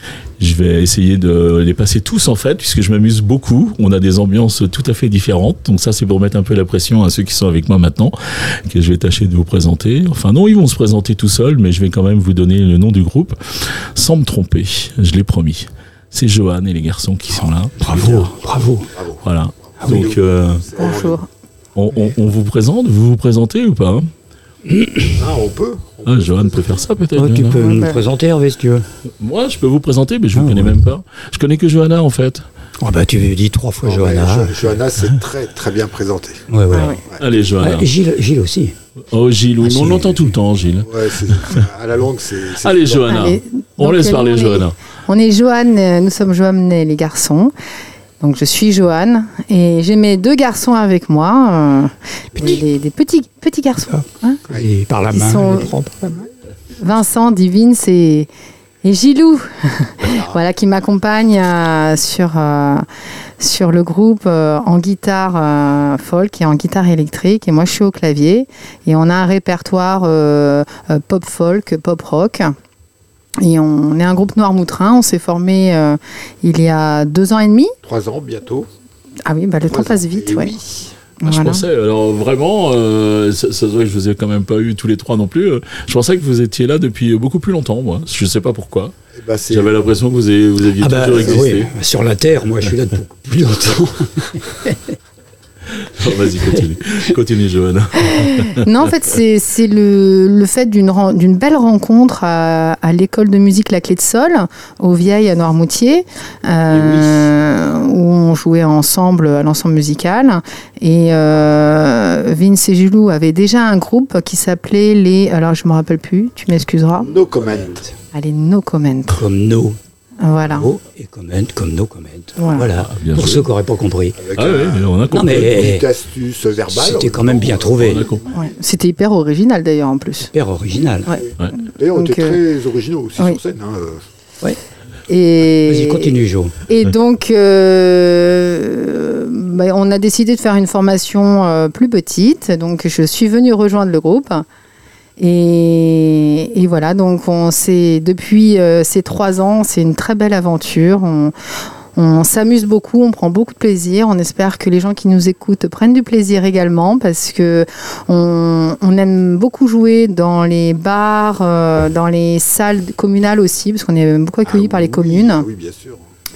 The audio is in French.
je vais essayer de les passer tous en fait, puisque je m'amuse beaucoup. On a des ambiances tout à fait différentes. Donc ça, c'est pour mettre un peu la pression à ceux qui sont avec moi maintenant, que je vais tâcher de vous présenter. Enfin non, ils vont se présenter tout seuls, mais je vais quand même vous donner le nom du groupe, sans me tromper. Je l'ai promis. C'est Johan et les garçons qui sont là. Bravo, bravo. Voilà. Donc euh, Bonjour. on, on- on vous présente, vous vous présentez ou pas Ah, on peut ah, Johan préfère ça peut-être. Ah, tu Johanna peux nous Ouais. présenter, Hervé, si tu veux. Moi, je peux vous présenter, mais je vous Ah, connais ouais. même pas. Je connais que Johanna en fait. Oh, bah, tu dis trois fois Non, Johanna. mais Jo- Johanna, c'est très très bien présenté. Ouais, ouais. Ah oui. Allez Johanna. Ouais, Gilles, Gilles aussi. Oh Gilles, oui, Ah, mais on c'est- l'entend tout le temps Gilles. Ouais, c'est- à la longue, c'est. c'est- Allez Johanna, Allez, on donc, euh, laisse nous, parler on est- Johanna. On est Joanne, euh, nous sommes Joanne et les garçons. Donc je suis Joanne et j'ai mes deux garçons avec moi, euh, des, des petits, petits garçons, hein. Et par la Ils main, sont- il les prend par la main. Vincent, Divine et, et Gilou, voilà, qui m'accompagne euh, sur, euh, sur le groupe euh, en guitare euh, folk et en guitare électrique. Et moi je suis au clavier et on a un répertoire euh, euh, pop folk, pop rock. Et on est un groupe noir-moutrin, on s'est formé euh, il y a deux ans et demi. Trois ans bientôt. Ah oui, bah, le Trois temps ans. passe vite, Et ouais. oui. Ah, Je Voilà. pensais, alors vraiment, euh, ça, ça se voit que je vous ai quand même pas eu tous les trois non plus. euh, Je pensais que vous étiez là depuis beaucoup plus longtemps, moi. Je sais pas pourquoi. Eh ben, c'est- J'avais l'impression que vous, avez- vous aviez Ah, bah, toujours oui, existé. sur la Terre, moi, je suis là depuis beaucoup plus longtemps. Oh, Vas-y, continue. continue, Johanna. Non, en fait, c'est c'est le, le fait d'une ren- d'une belle rencontre à, à l'école de musique La Clé de Sol, aux Vieilles à Noirmoutier, Eh euh, où on jouait ensemble à l'ensemble musical. Et euh, Vince et Julou avaient déjà un groupe qui s'appelait les. Alors, je me rappelle plus, tu m'excuseras. No comment. Ah, Allez, No Comment. Comme nos Voilà. mots et comment, comme nos comment. Voilà. Voilà, bien pour joué. ceux qui n'auraient pas compris. Avec euh, Ah un- oui, on a Ah, Non, compris. une mais petite astuce verbale. Eh, c'était quand même bien trouvé. On a compris. Ouais. C'était hyper original d'ailleurs en plus. Super original. Ouais. Et on Donc, euh, était très originaux aussi oui. sur scène. hein, euh. Et... Vas-y, continue, Jo. Et donc, euh, bah, on a décidé de faire une formation euh, plus petite. Donc, je suis venue rejoindre le groupe. Et, et voilà, donc on s'est depuis euh, ces trois ans, c'est une très belle aventure. On, on s'amuse beaucoup, on prend beaucoup de plaisir. On espère que les gens qui nous écoutent prennent du plaisir également parce que on, on aime beaucoup jouer dans les bars, euh, dans les salles communales aussi, parce qu'on est beaucoup accueillis Ah par les oui, communes. Oui, bien sûr.